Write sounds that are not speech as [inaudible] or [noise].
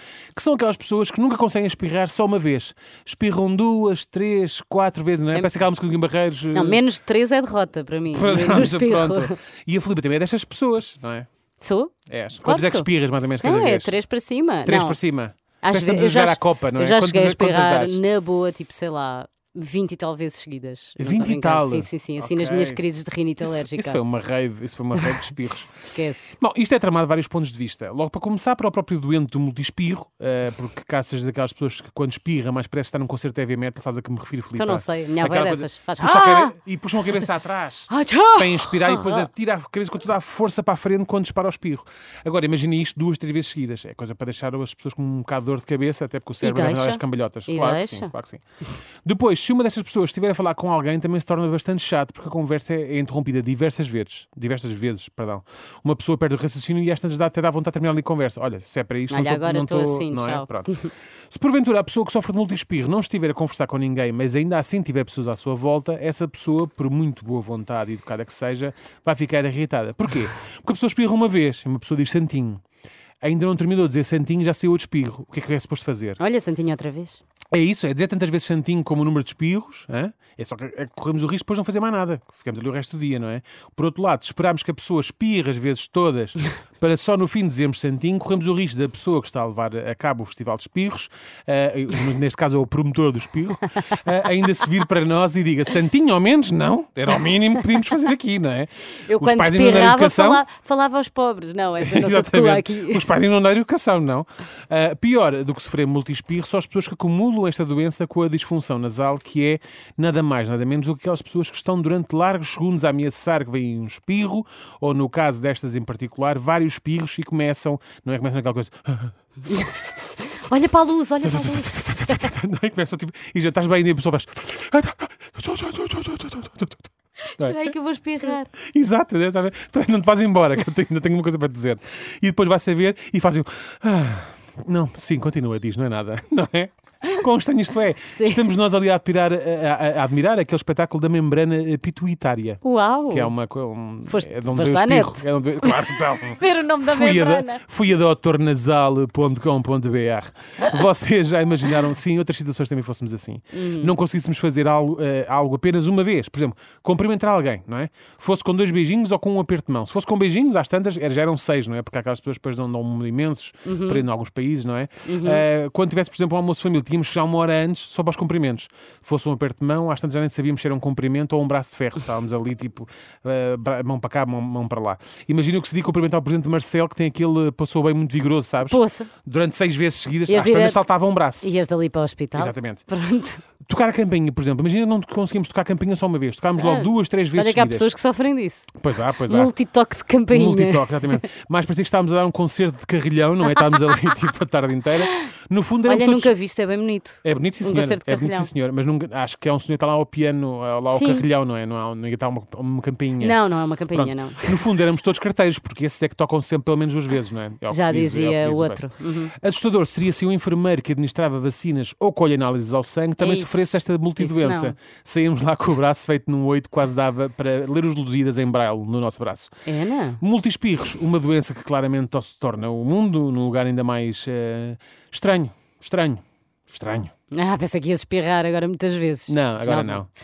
que são aquelas pessoas que nunca conseguem espirrar só uma vez. Espirram duas, três, quatro vezes, não é? Parece aquela música do Guim Barreiros. Não, eh, menos de 3 é derrota para mim. [laughs] pronto, do espirro. pronto. E a Filipe também é destas pessoas, não é? Sou? É. Claro Quantas que é que sou. espirras, mais ou menos, cada Não, é vez? 3 para cima. Três não. por cima. Às Parece que estamos ve- a eu já jogar ach- à Copa, não é? Eu já Quantas- cheguei a quantas espirrar dás? na boa, tipo, sei lá, 20 e tal vezes seguidas. Não estou a 20 e brincar. tal? Sim, sim, sim. Assim nas Ok. minhas crises de rinite Isso, alérgica. isso foi um- uma rave, isso foi uma rave de espirros. Esquece. Bom, isto é tramado de vários pontos de vista. Logo para começar, para o próprio doente do multispirro, eh, porque cá sejas daquelas pessoas que quando espirra, mais parece estar num concerto de heavy metal, sabes a que me refiro, Filipe? Então não sei, a minha avó Aquela era coisa- essas. Faz- [laughs] puxa a Ah! cabe- E puxam a cabeça atrás Ah, tchau! para inspirar e depois Ah, atira a cabeça com toda a força para a frente quando dispara o espirro. Agora, imagina isto duas, três vezes seguidas. É coisa para deixar as pessoas com um bocado de dor de cabeça, até porque o cérebro vai deixa. as cambalhotas. E claro deixa. que sim, claro que sim. Depois, se uma dessas pessoas estiver a falar com alguém, também se torna bastante chato, porque a conversa é interrompida diversas vezes. Diversas vezes, perdão. Uma pessoa perde o raciocínio e às tantas dá até dá vontade de terminar ali a conversa. Olha, se é para isto, Olha, não tô- agora não tô tô- assim, não tchau. É? Pronto. Se porventura a pessoa que sofre de multispirro não estiver a conversar com ninguém, mas ainda assim tiver pessoas à sua volta, essa pessoa, por muito boa vontade e educada que seja, vai ficar irritada. Porquê? Porque a pessoa espirra uma vez e uma pessoa diz santinho. Ainda não terminou de dizer santinho, já saiu outro espirro. O que é que é suposto fazer? Olha, Santinho, outra vez. É isso, é dizer tantas vezes santinho como o número de espirros, hã? é só que é que corremos o risco de depois não fazer mais nada. Ficamos ali o resto do dia, não é? Por outro lado, se esperarmos que a pessoa espirre as vezes [laughs] todas para só no fim dizermos santinho, corremos o risco da pessoa que está a levar a cabo o festival de espirros, ah, eu- neste caso é o promotor do espirro, ah, ainda se vir para nós e diga santinho ao menos, não, era o mínimo que podíamos fazer aqui, não é? Eu Os quando pais ainda não deram espirrava educação. fala- falava aos pobres. Não, essa é a nossa [laughs] Exatamente. tua aqui. Os pais não dão educação, não. Ah, pior do que sofrer multispirro são as pessoas que acumulam esta doença com a disfunção nasal, que é nada mais, nada menos do que aquelas pessoas que estão durante largos segundos a ameaçar que vem um espirro, ou no caso destas em particular, vários espirros e começam, não é? Começam aquela coisa. [laughs] [laughs] Olha para a luz, olha para a [laughs] luz. não é? Começam, tipo, e já estás bem e a pessoa faz. Espera aí que eu vou espirrar. [laughs] Exato, né? Sabe? Espera, não te vais embora, que eu tenho- ainda tenho uma coisa para te dizer. E depois vai saber e fazem. Ah, não, sim, continua, diz, não é nada, [laughs] não é? Quão estranho isto é? Estamos nós ali a admirar, a, a- a admirar aquele espetáculo da membrana pituitária. Uau! Que é uma. co- Um, Foste- é de onde foste veio o à espirro, net. é de onde veio- [laughs] claro, então. Ver o nome da Fui a, membrana. da- fui [laughs] a doutornasal.com.br. Vocês já imaginaram, sim, outras situações também fôssemos assim. Uhum. Não conseguíssemos fazer algo, eh, algo apenas uma vez. Por exemplo, cumprimentar alguém, não é? Fosse com dois beijinhos ou com um aperto de mão. Se fosse com beijinhos, às tantas, era- já eram seis, não é? Porque há aquelas pessoas que depois dão, um dão imensos, Uhum. por aí em alguns países, não é? Eh, quando tivesse, por exemplo, um almoço de família, tínhamos que já uma hora antes só para os cumprimentos. Fosse um aperto de mão, às tantas já nem sabíamos se era um cumprimento ou um braço de ferro. Estávamos ali, tipo, eh, bra- mão para cá, mão, mão para lá. Imagina o que se diz cumprimentar o presidente Marcelo, que tem aquele passou bem muito vigoroso, sabes? Poça. Durante seis vezes seguidas, Ias às tantas direto- saltava um braço. Ias dali para o hospital. Exatamente. Pronto. Tocar a campainha, por exemplo. Imagina não conseguimos tocar a campainha só uma vez. Tocámos Ah, logo duas, três vezes Olha que há seguidas. pessoas que sofrem disso. Um Pois há, pois há. Multitoque de campainha. Multitoque, exatamente. Mas parecia que estávamos a dar um concerto de carrilhão, não é? Estávamos ali [laughs] tipo a tarde inteira. No fundo, um éramos Olha, todos... nunca vi isto, é bem bonito. É bonito, sim, Um senhora. concerto de é bonito, sim, carrilhão. senhora. Mas nunca- acho que é um senhor que está lá ao piano, eh, lá ao Sim. carrilhão, não é? Não há, não está uma, uma campainha. Não, não é uma campainha, Pronto. não. No fundo, éramos todos carteiros, porque esses é que tocam sempre pelo menos duas vezes, não é? É o Já que se diz, é o que dizia diz o bem. outro. Uhum. Assustador seria se um enfermeiro que administrava vacinas ou colhe análises ao sangue também É Isso, sofresse esta isso não. multidoença. Saímos lá com o braço feito num oito, quase dava para ler os luzidas em braille no nosso braço. É, não? Multispirros, uma doença que claramente se torna o mundo num lugar ainda mais eh, estranho. Estranho. Estranho. Ah, pensei que ias espirrar agora muitas vezes. Não, agora Afinal,